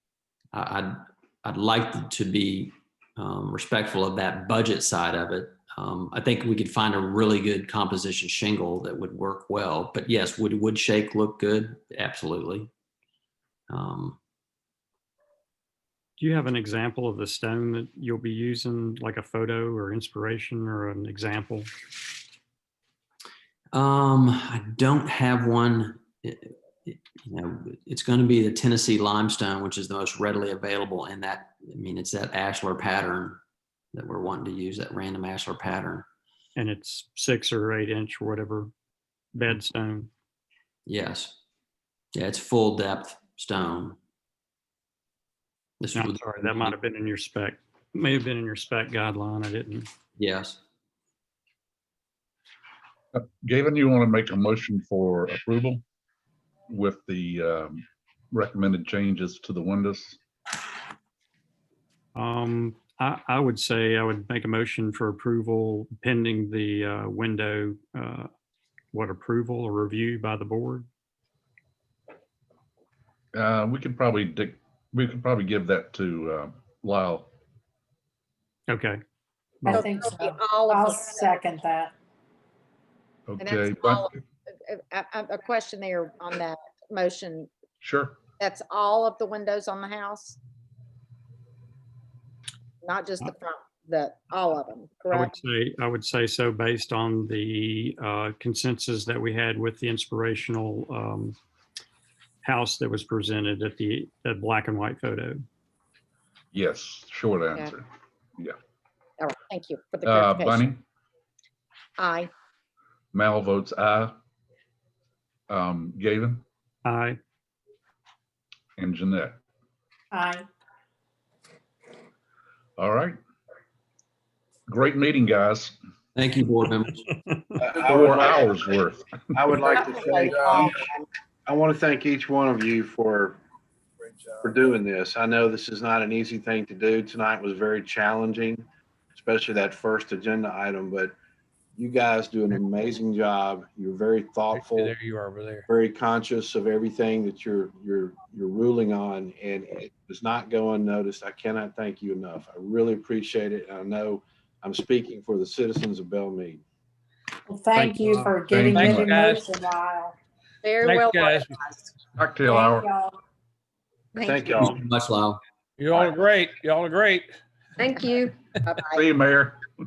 I- I'd, I'd like to be um, respectful of that budget side of it. Um, I think we could find a really good composition shingle that would work well, but yes, would wood shake look good? Absolutely. Um, Do you have an example of the stone that you'll be using, like a photo or inspiration or an example? Um, I don't have one. It- it- You know, it's going to be the Tennessee limestone, which is the most readily available in that, I mean, it's that ashlar pattern that we're wanting to use, that random ashlar pattern. And it's six or eight inch or whatever bed stone. Yes. Yeah, it's full depth stone. This No, I'm would- sorry, that might have been in your spec, may have been in your spec guideline. I didn't. Yes. Gavin, you want to make a motion for approval with the um, recommended changes to the windows? Um, I, I would say I would make a motion for approval pending the uh, window, uh, what approval or review by the board? Uh, We could probably, dic- we could probably give that to uh, Lyle. Okay. I So think that'll be so. All of I'll the- second that. that's Okay, all. but- a- Uh, a a question there on that motion. sure. That's all of the windows on the house? Not just the front, the, all of them, I would correct? say, I would say so based on the uh, consensus that we had with the inspirational um, house that was presented at the, that black and white photo. Yes, short answer. All right, thank you for the Uh, clarification. Bunny, Aye, Mal votes aye. Um, Gavin Aye, and Jeanette. Aye. All right. Great meeting, guys. Thank you, board members. I would Four like, hours worth. I would like to thank, each- I want to thank each one of you for, for doing this. I know this is not an easy thing to do. Tonight was very challenging, especially that first agenda item, but you guys do an amazing job. You're very thoughtful, There you are over there. very conscious of everything that you're, you're, you're ruling on, and it does not go unnoticed. I cannot thank you enough. I really appreciate it. and I know I'm speaking for the citizens of Bell Mead. Well, Thank you you. for getting Thank it you, in guys. motion, Lyle. very well. Thanks, guys. organized. Cocktail Thank hour. y'all. Thank you. y'all. Much love. You all are great. You all are great. Thank you. Bye-bye. See you, Mayor.